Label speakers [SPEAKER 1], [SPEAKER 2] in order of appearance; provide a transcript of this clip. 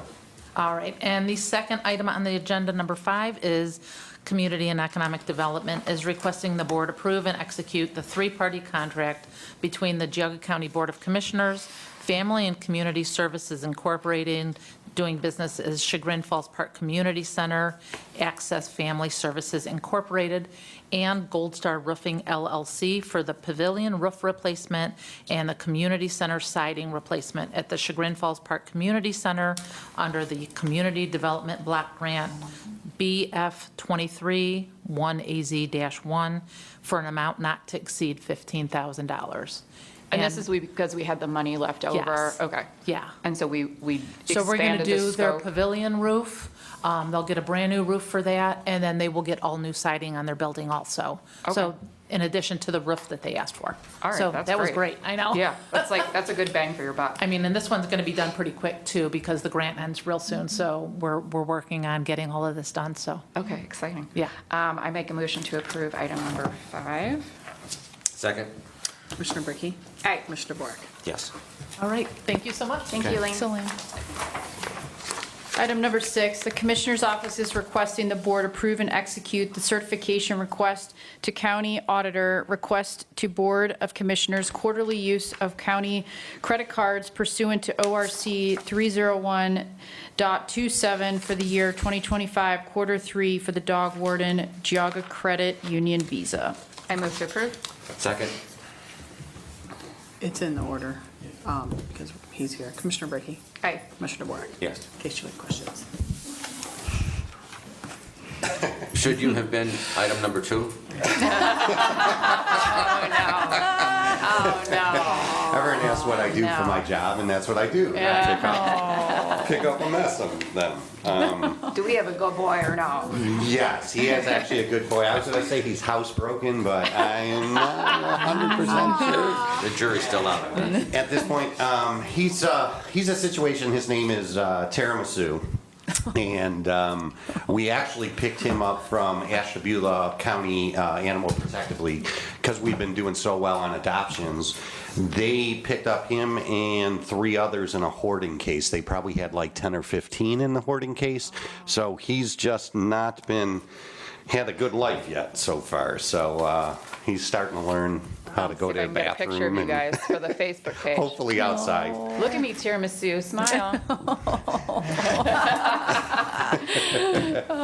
[SPEAKER 1] all right. And the second item on the agenda, number five, is Community and Economic Development is requesting the board approve and execute the three-party contract between the Geogu County Board of Commissioners, Family and Community Services Incorporated, doing business as Chagrin Falls Park Community Center, Access Family Services Incorporated, and Gold Star Roofing LLC for the pavilion roof replacement and the community center siding replacement at the Chagrin Falls Park Community Center under the Community Development Block Grant BF 23-1AZ-1 for an amount not to exceed $15,000.
[SPEAKER 2] And this is we- because we had the money left over?
[SPEAKER 1] Yes.
[SPEAKER 2] Okay.
[SPEAKER 1] Yeah.
[SPEAKER 2] And so we, we
[SPEAKER 1] So we're going to
[SPEAKER 2] expanded the
[SPEAKER 1] do their
[SPEAKER 2] scope.
[SPEAKER 1] pavilion roof. Um, They'll get a brand-new roof for that, and then they will get all new siding on their building also. So
[SPEAKER 2] Okay.
[SPEAKER 1] in addition to the roof that they asked for.
[SPEAKER 2] All right,
[SPEAKER 1] So
[SPEAKER 2] that's
[SPEAKER 1] that was great, I know.
[SPEAKER 2] Yeah, that's like, that's a good bang for your buck.
[SPEAKER 1] I mean, and this one's going to be done pretty quick, too, because the grant ends real
[SPEAKER 2] Mm-hmm.
[SPEAKER 1] soon, so we're, we're working on getting all of this done, so,
[SPEAKER 2] Okay, exciting.
[SPEAKER 1] Yeah.
[SPEAKER 2] Um, I make a motion to approve item number five.
[SPEAKER 3] Second?
[SPEAKER 4] Commissioner Brackey.
[SPEAKER 2] Aye.
[SPEAKER 4] Commissioner DeVore.
[SPEAKER 3] Yes.
[SPEAKER 1] all right, thank you so much.
[SPEAKER 2] Thank you, Elaine.
[SPEAKER 1] Thanks, Elaine.
[SPEAKER 5] Item number six, the Commissioner's Office is requesting the Board approve and execute the certification request to County Auditor, request to Board of Commissioners quarterly use of county credit cards pursuant to ORC 301.27 for the year 2025, quarter three for the Dog Warden Geauga Credit Union Visa.
[SPEAKER 2] I move to approve.
[SPEAKER 3] Second?
[SPEAKER 4] It's in the order, um, because he's here. Commissioner Brackey.
[SPEAKER 2] Aye.
[SPEAKER 4] Commissioner DeVore.
[SPEAKER 3] Yes.
[SPEAKER 4] In case you had questions.
[SPEAKER 3] Should you have been item number two?
[SPEAKER 2] Oh, no. Oh, no.
[SPEAKER 6] Everyone asks what I do for my job, and that's what I do. I Pick up, pick up a mess of them.
[SPEAKER 2] Do we have a good boy or no?
[SPEAKER 6] Yes, he is actually a good boy. I was gonna say he's housebroken, but I am not hundred percent
[SPEAKER 3] The jury's still out on that.
[SPEAKER 6] sure. At this point, um, he's, uh, he's a situation, his name is, uh, Tiramisu. And, um, we actually picked him up from Ashtabula County, uh, Animal Protective League, because we've been doing so well on adoptions. They picked up him and three others in a hoarding case. They probably had like ten or fifteen in the hoarding case. So he's just not been, had a good life yet so far, so uh, he's starting to learn how to go to the
[SPEAKER 2] See if I can get a picture of
[SPEAKER 6] bathroom
[SPEAKER 2] you guys
[SPEAKER 6] and
[SPEAKER 2] for the Facebook page.
[SPEAKER 6] hopefully outside.
[SPEAKER 2] Look at me, tiramisu, smile.